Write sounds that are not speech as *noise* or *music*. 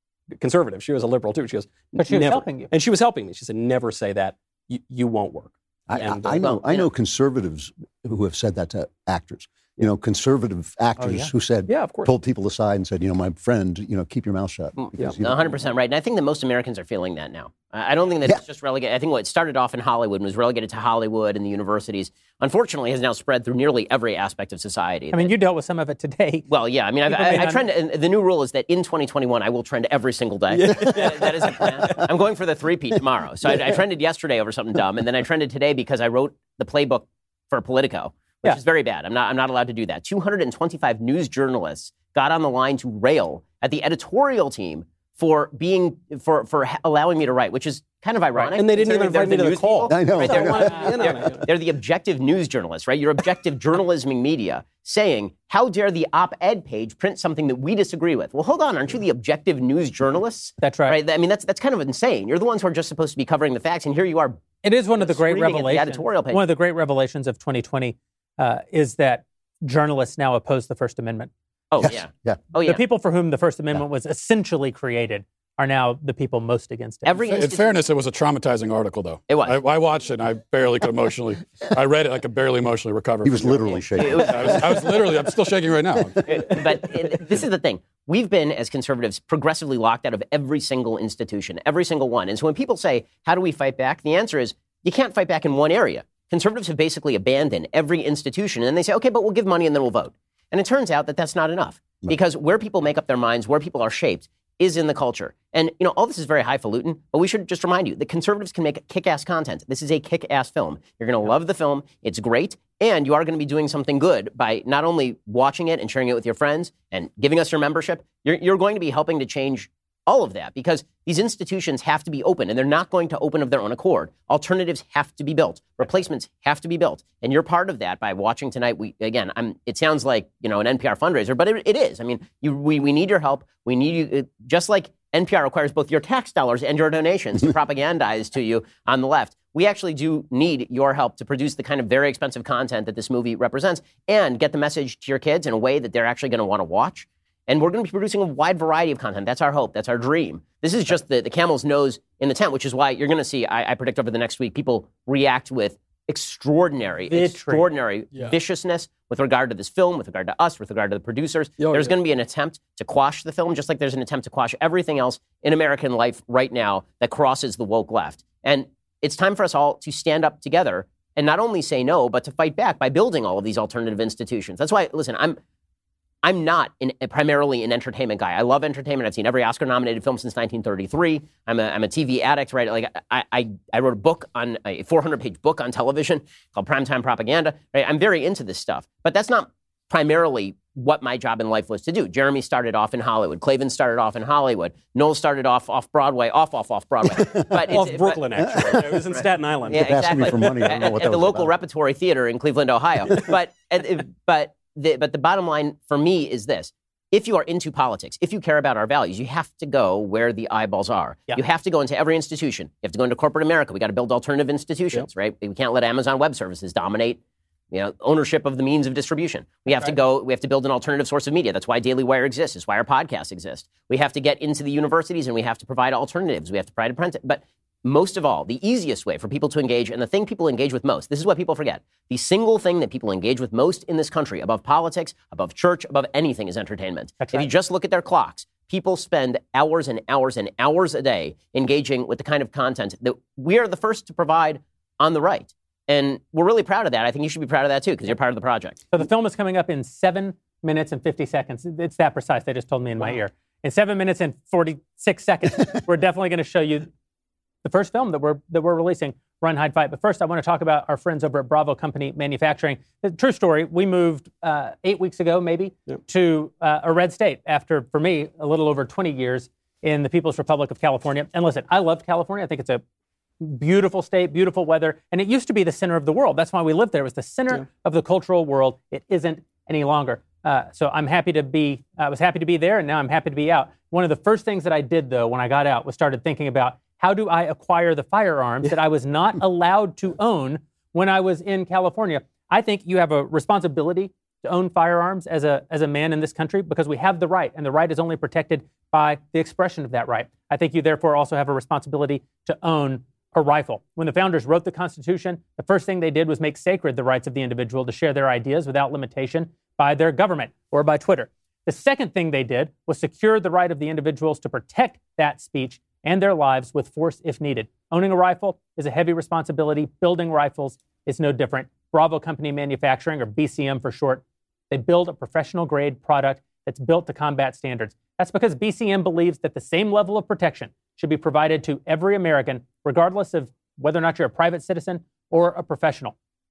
conservative. She was a liberal too. She goes, But she was "Never." helping you. And she was helping me. She said, "Never say that. You, you won't work." I, And, I, I uh, know. I know conservatives who have said that to actors. You know, conservative actors Oh, yeah. who said, Yeah, of course. pulled people aside and said, you know, my friend, you know, keep your mouth shut. Mm, because, you know, 100% right. And I think that most Americans are feeling that now. I I don't think that it's just relegated. I think what it started off in Hollywood and was relegated to Hollywood and the universities, unfortunately, has now spread through nearly every aspect of society. I mean, you dealt with some of it today. Well, yeah. I mean, I've, People I, I trend. And the new rule is that in 2021, I will trend every single day. *laughs* that, that is the plan. I'm going for the three-peat tomorrow. So I, I trended yesterday over something dumb, and then I trended today because I wrote the playbook for Politico, which is very bad. I'm not. I'm not allowed to do that. 225 news journalists got on the line to rail at the editorial team for being for for allowing me to write, which is kind of ironic. And they didn't even invite me to the call. people. I know. Right, they're, wanted to be in they're- they're the objective news journalists, right? Your objective journalisming media saying, how dare the op-ed page print something that we disagree with? Well, hold on, aren't you the objective news journalists? That's right. I mean, that's that's kind of insane. You're the ones who are just supposed to be covering the facts, and here you are. It is one of the great at the revelations. editorial page. One of the great revelations of 2020 uh, is that journalists now oppose the First Amendment. Oh yeah, yeah. Oh yeah. The people for whom the First Amendment was essentially created are now the people most against it. Every in fairness, it was a traumatizing article, though. It was. I, I watched it, and I barely could emotionally. I read it, I could barely emotionally recover. He was from it. literally shaking. I was, I was literally. I'm still shaking right now. but it, this is the thing. We've been, as conservatives, progressively locked out of every single institution, every single one. And so when people say, how do we fight back? The answer is, you can't fight back in one area. Conservatives have basically abandoned every institution. And then they say, okay, but we'll give money and then we'll vote. And it turns out that that's not enough. Because where people make up their minds, where people are shaped, is in the culture. And, you know, all this is very highfalutin, but we should just remind you that conservatives can make kick ass content. This is a kick ass film. You're going to love the film. It's great. And you are going to be doing something good by not only watching it and sharing it with your friends and giving us your membership, you're, you're going to be helping to change all of that because these institutions have to be open and they're not going to open of their own accord. Alternatives have to be built. Replacements have to be built. And you're part of that by watching tonight. We again, I'm it sounds like, you know, an NPR fundraiser, but it, it is. I mean, you we, we need your help. We need you uh, just like NPR requires both your tax dollars and your donations to *laughs* propagandize to you on the left. We actually do need your help to produce the kind of very expensive content that this movie represents and get the message to your kids in a way that they're actually going to want to watch. And we're going to be producing a wide variety of content. That's our hope. That's our dream. This is just the, the camel's nose in the tent, which is why you're going to see, I, I predict over the next week, people react with extraordinary, Vitriol. extraordinary Yeah. viciousness with regard to this film, with regard to us, with regard to the producers. Oh, there's yeah. going to be an attempt to quash the film, just like there's an attempt to quash everything else in American life right now that crosses the woke left. And it's time for us all to stand up together and not only say no, but to fight back by building all of these alternative institutions. That's why, listen, I'm I'm not in, primarily an entertainment guy. I love entertainment. I've seen every Oscar-nominated film since 1933. I'm a, I'm a TV addict, right? Like I, I, I wrote a book on a 400-page book on television called Primetime Propaganda. Right? I'm very into this stuff, but that's not primarily what my job in life was to do. Jeremy started off in Hollywood. Klavan started off in Hollywood. Knowles started off off Broadway, off off off Broadway. *laughs* But it's- Off but- Brooklyn, actually. It was in *laughs* Staten Island. yeah, Kept asking me for money. I don't know At- what at that the was local about. repertory theater in Cleveland, Ohio. *laughs* but at- but the, but the bottom line for me is this: if you are into politics, if you care about our values, you have to go where the eyeballs are. You have to go into every institution. You have to go into corporate America. We got to build alternative institutions, right? We can't let Amazon Web Services dominate. You know, ownership of the means of distribution. We have to go. We have to build an alternative source of media. That's why Daily Wire exists. It's why our podcasts exist. We have to get into the universities and we have to provide alternatives. We have to provide apprentice. But most of all, the easiest way for people to engage, and the thing people engage with most, this is what people forget. The single thing that people engage with most in this country, above politics, above church, above anything, is entertainment. if you just look at their clocks, people spend hours and hours and hours a day engaging with the kind of content that we are the first to provide on the right. And we're really proud of that. I think you should be proud of that too, because you're part of the project. So the film is coming up in seven minutes and 50 seconds. It's that precise. They just told me in my ear. In seven minutes and 46 seconds, *laughs* we're definitely going to show you the first film that we're that we're releasing, Run, Hide, Fight. But first, I want to talk about our friends over at Bravo Company Manufacturing. The true story. We moved uh, eight weeks ago, maybe, to uh, a red state after, for me, a little over 20 years in the People's Republic of California. And listen, I love California. I think it's a beautiful state, beautiful weather, and it used to be the center of the world. That's why we lived there. It was the center of the cultural world. It isn't any longer. Uh, so I'm happy to be. I was happy to be there, and now I'm happy to be out. One of the first things that I did, though, when I got out, was started thinking about how do I acquire the firearms that I was not *laughs* allowed to own when I was in California. I think you have a responsibility to own firearms as a as a man in this country because we have the right, and the right is only protected by the expression of that right. I think you therefore also have a responsibility to own a rifle. When the founders wrote the Constitution, the first thing they did was make sacred the rights of the individual to share their ideas without limitation by their government or by Twitter. The second thing they did was secure the right of the individuals to protect that speech and their lives with force if needed. Owning a rifle is a heavy responsibility. Building rifles is no different. Bravo Company Manufacturing, or BCM for short, they build a professional grade product that's built to combat standards. That's because BCM believes that the same level of protection should be provided to every American, regardless of whether or not you're a private citizen or a professional.